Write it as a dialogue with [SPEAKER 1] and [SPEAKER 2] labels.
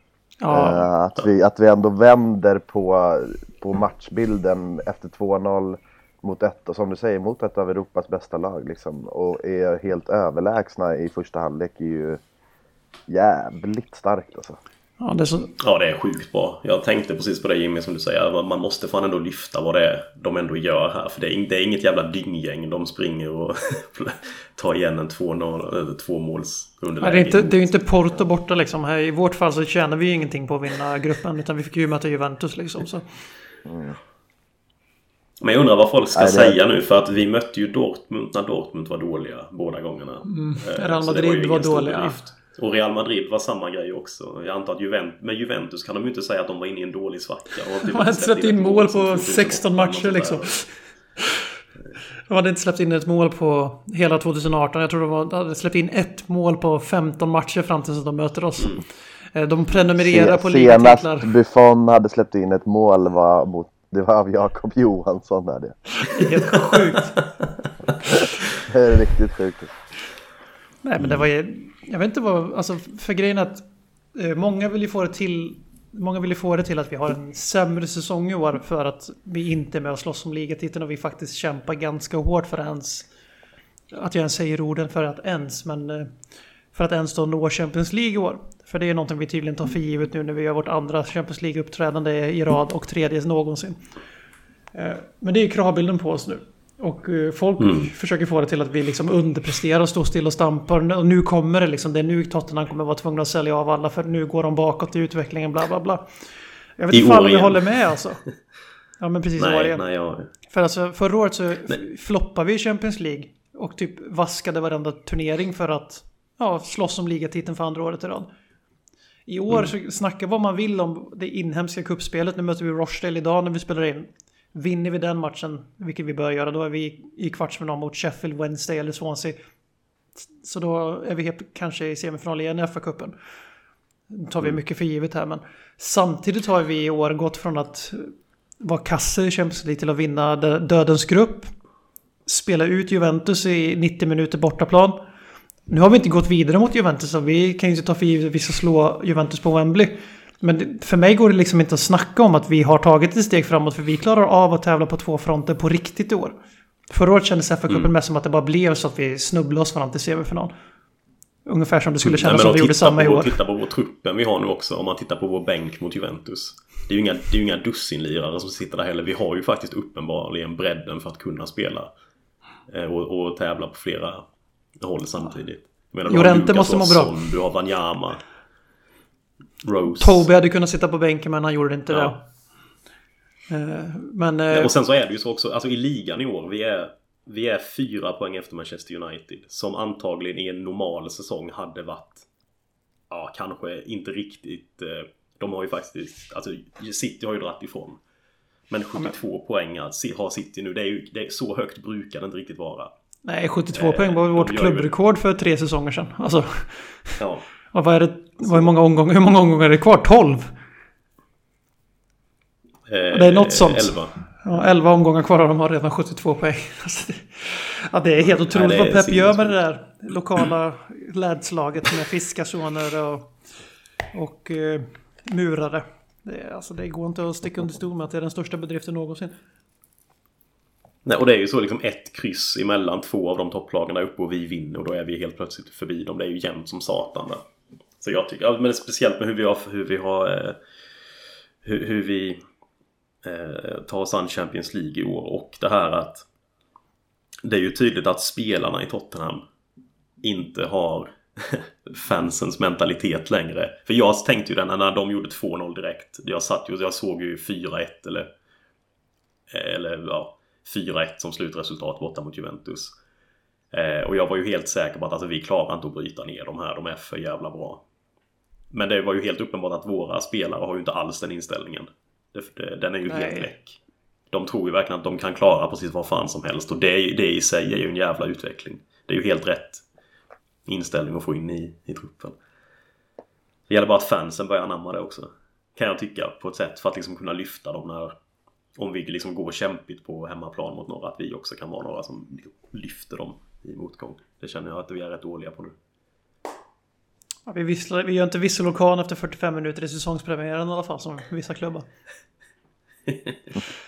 [SPEAKER 1] Ja,
[SPEAKER 2] Eh, att, vi, att vi ändå vänder på, på matchbilden efter 2-0 mot ett, och som du säger, mot ett av Europas bästa lag liksom. Och är helt överlägsna i första halvlek är ju jävligt starkt alltså.
[SPEAKER 1] Ja, det är så...
[SPEAKER 3] Ja, det är sjukt bra. Jag tänkte precis på det Jimmy som du säger. Man måste fan ändå lyfta vad det är de ändå gör här. För det är, ing- det är inget jävla dynggäng. De springer och tar igen en 2-0, eller två måls
[SPEAKER 1] Ja,
[SPEAKER 3] underläge.
[SPEAKER 1] det, är inte, det är ju inte Porto borta liksom. Här, I vårt fall så tjänar vi ju ingenting på att vinna gruppen. Utan vi fick ju möta Juventus liksom. Så.
[SPEAKER 3] Men jag undrar vad folk ska
[SPEAKER 2] Nej, det-
[SPEAKER 3] säga nu. För att vi mötte ju Dortmund när Dortmund var dåliga båda gångerna. Eh,
[SPEAKER 1] Real Madrid var
[SPEAKER 3] stor
[SPEAKER 1] dåliga.
[SPEAKER 3] bedrift. Och Real Madrid var samma grej också. Jag antar att Juventus, med Juventus kan de ju inte säga att de var inne i en dålig svacka.
[SPEAKER 1] De hade inte släppt in mål på
[SPEAKER 3] 2008
[SPEAKER 1] 16 matcher liksom. De hade inte släppt in ett mål på hela 2018. Jag tror de var- de hade släppt in ett mål på 15 matcher fram tills att de möter oss. Eh, De prenumererar på
[SPEAKER 2] Se-
[SPEAKER 1] ligatitlar.
[SPEAKER 2] Senast Buffon hade släppt in ett mål var mot, det var av Jakob Johansson. Är det.
[SPEAKER 1] Helt sjukt.
[SPEAKER 2] det är riktigt sjukt.
[SPEAKER 1] Nej men det var ju... Jag vet inte vad... Alltså för grejen att... Eh, många vill ju få det till... Många vill ju få det till att vi har en sämre säsong i år för att vi inte är med och slåss om ligatiteln och vi faktiskt kämpar ganska hårt för ens... Att jag ens säger orden för att ens, men... eh, För att ens då nå Champions League i år. För det är någonting vi tydligen tar för givet nu när vi gör vårt andra Champions League-uppträdande i rad och tredje någonsin. Eh, Men det är kravbilden på oss nu. Och eh, folk försöker få det till att vi liksom underpresterar och står still och stampar. Och nu kommer det liksom. Det är nu Tottenham kommer vara tvungna att sälja av alla för nu går de bakåt i utvecklingen bla bla bla. Jag vet inte om jag
[SPEAKER 3] igen.
[SPEAKER 1] håller med alltså. Ja men precis i år
[SPEAKER 3] Nej,
[SPEAKER 1] igen.
[SPEAKER 3] nej, jag...
[SPEAKER 1] För alltså förra året så floppade vi i Champions League. Och typ vaskade varenda turnering för att ja, slåss om ligatiteln för andra året i rad. I år
[SPEAKER 3] Mm.
[SPEAKER 1] så snacka vad man vill om det inhemska kuppspelet. Nu möter vi Rochdale idag när vi spelar in. Vinner vi den matchen, vilket vi bör göra, då är vi i kvartsfinal mot Sheffield Wednesday eller Swansea. Så då är vi helt, kanske i semifinal igen i FA-cupen. Nu tar vi
[SPEAKER 3] Mm.
[SPEAKER 1] mycket för givet här, men samtidigt har vi i år gått från att vara kasse i Champions League till att vinna dö- dödens grupp. Spela ut Juventus i 90 minuter bortaplan. Nu har vi inte gått vidare mot Juventus så vi kan ju inte ta för givet att vi ska slå Juventus på Wembley. Men det, för mig går det liksom inte att snacka om att vi har tagit ett steg framåt för vi klarar av att tävla på två fronter på riktigt i år. Förra året kändes FA-cupen
[SPEAKER 3] Mm.
[SPEAKER 1] mest som att det bara blev så att vi snubblade oss fram till semifinal. Ungefär som det skulle
[SPEAKER 3] Nej,
[SPEAKER 1] kännas som
[SPEAKER 3] att
[SPEAKER 1] vi gjorde samma i år.
[SPEAKER 3] Titta på vår truppen vi har nu också. Om man tittar på vår bänk mot Juventus. Det är ju inga, det är inga dussinlirare som sitter där heller. Vi har ju faktiskt uppenbarligen bredden för att kunna spela. eh, Och, och tävla på flera håll samtidigt. Jag menar, du har
[SPEAKER 1] Llorente
[SPEAKER 3] Lucas,
[SPEAKER 1] måste må bra.
[SPEAKER 3] Son, du har Wanyama. Rose.
[SPEAKER 1] Toby hade kunnat sitta på bänken men han gjorde inte
[SPEAKER 3] Ja.
[SPEAKER 1] det. Eh, Men... eh,
[SPEAKER 3] Och sen så är det ju så också, alltså i ligan i år, vi är, vi är fyra poäng efter Manchester United. Som antagligen i en normal säsong hade varit, ja kanske inte riktigt eh, De har ju faktiskt, alltså City har ju dragit ifrån. Men 72 poäng har City nu, det är ju det är så högt brukar det inte riktigt vara.
[SPEAKER 1] Nej, 72 eh, poäng var vårt klubbrekord för tre säsonger sedan. Alltså,
[SPEAKER 3] ja.
[SPEAKER 1] vad är det, är många omgångar, hur många omgångar är det kvar? 12?
[SPEAKER 3] Eh,
[SPEAKER 1] det är något sånt.
[SPEAKER 3] 11.
[SPEAKER 1] Ja, 11 omgångar kvar och de har redan 72 poäng. Alltså det, ja, det är helt otroligt Nej, vad Pep gör med det där lokala lädslaget med fiskasoner och, och uh, murare. Det, alltså, det går inte att sticka under stol med att det är den största bedriften någonsin.
[SPEAKER 3] Nej, och det är ju så liksom ett kryss emellan två av de topplagen där uppe och vi vinner och då är vi helt plötsligt förbi dem. Det är ju jämnt som satan där. Så jag tycker, men speciellt med hur vi har, hur vi har eh, hur, hur, vi eh, tar oss an Champions League i år och det här att det är ju tydligt att spelarna i Tottenham inte har fansens mentalitet längre. För jag tänkte ju den när de gjorde 2-0 direkt. Jag satt ju jag såg ju 4-1 eller eh, eller ja 4-1 som slutresultat borta mot Juventus. Eh, och jag var ju helt säker på att alltså, vi klarar inte att bryta ner de här. De är för jävla bra. Men det var ju helt uppenbart att våra spelare har ju inte alls den inställningen. Den är ju Nej. helt läck. De tror ju verkligen att de kan klara precis vad fan som helst. Och det, det i sig är ju en jävla utveckling. Det är ju helt rätt inställning att få in i, i truppen. Det gäller bara att fansen börjar anamma det också. Kan jag tycka på ett sätt för att liksom kunna lyfta dem när om vi liksom går kämpigt på hemmaplan mot några att vi också kan vara några som lyfter dem i motgång. Det känner jag att vi är rätt dåliga på nu.
[SPEAKER 1] Ja, vi, visslar, vi gör inte visselorkan efter 45 minuter i säsongspremiären i alla fall som vissa klubbar.